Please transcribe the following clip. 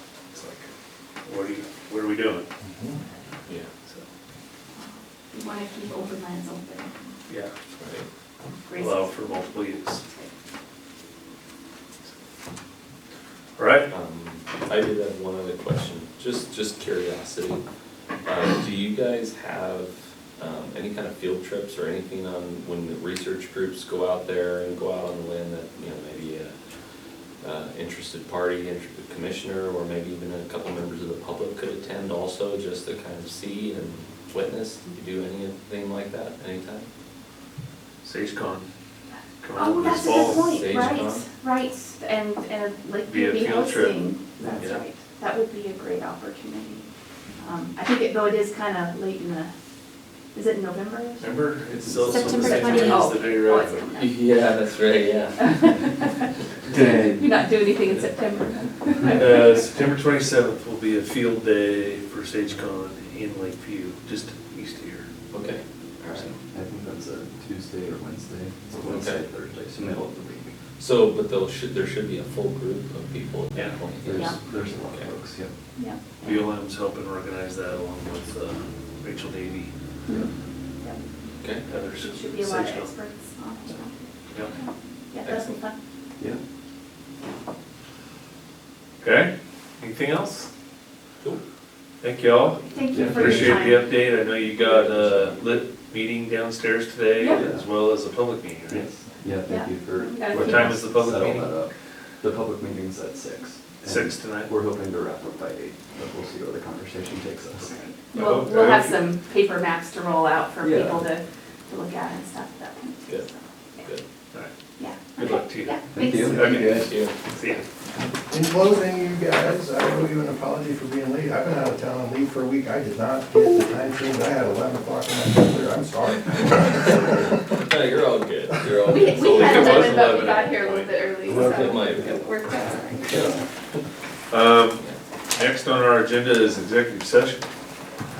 It's like, what are you, what are we doing? Yeah. So, We want to keep open lands open. Yeah, Right. Grace- allow for multiple use. All right, Um, I did have one other question, just, just curiosity. Um, do you guys have, um, any kind of field trips or anything on when the research groups go out there and go out on the land that, you know, maybe a, uh, interested party, interested commissioner, or maybe even a couple members of the public could attend also, just to kind of see and witness? Do you do anything like that anytime? SageCon. coming up Oh, this that's a fall. good point, Sage right, Con. right, and, and like Be a maybe field trip. hosting, that's Yeah. right, that would be a great opportunity. Um, I think it, though it is kind of late in the, is it in November? or something? Remember, it's also the September same time 20. as the day Oh, it's road. coming up. Yeah, that's right, yeah. You not do anything in September. Uh, September twenty-seventh will be a field day for SageCon in Lakeview, just east of here. Okay, all right. I think that's a Tuesday or Wednesday. It's a Okay. Wednesday, Thursday, so middle of the week. So, but there should, there should be a full group of people at Yeah. that point. There's, Yeah. there's a lot of Okay. folks, yeah. Yeah. BLM's helping organize that along with uh, Rachel Davy, Yep. Okay. others. Should be a lot of Sage Con. experts on it. Yep. Yeah, that'd be fun. Yeah. Okay, anything else? Cool. Thank y'all. Thank you Yeah, for your Appreciate time. the update. I know you got a lit meeting downstairs today Yeah. as well as a public meeting, right? Yeah, thank you for. We gotta What keep time us- is the public settle meeting? that up. The public meeting's at six. and Six tonight? We're hoping to wrap up by eight, but we'll see where the conversation takes us. We'll, Okay. we'll have some paper maps to roll out for Yeah. people to, to look at and stuff at that point. Good. So, yeah. Good. All right, Yeah. Good Okay. luck to you. Yeah, Thank thanks. you. Okay. Thank you. see ya. In closing, you guys, I owe you an apology for being late. I've been out of town on leave for a week. I did not get the time change. I had eleven o'clock in my calendar. I'm sorry. No, you're all good, you're all We, good. So we had it was eleven, but we 11 got at here a little point. bit early, It so might have it been. worked out all right. Um, Next on our agenda is executive session.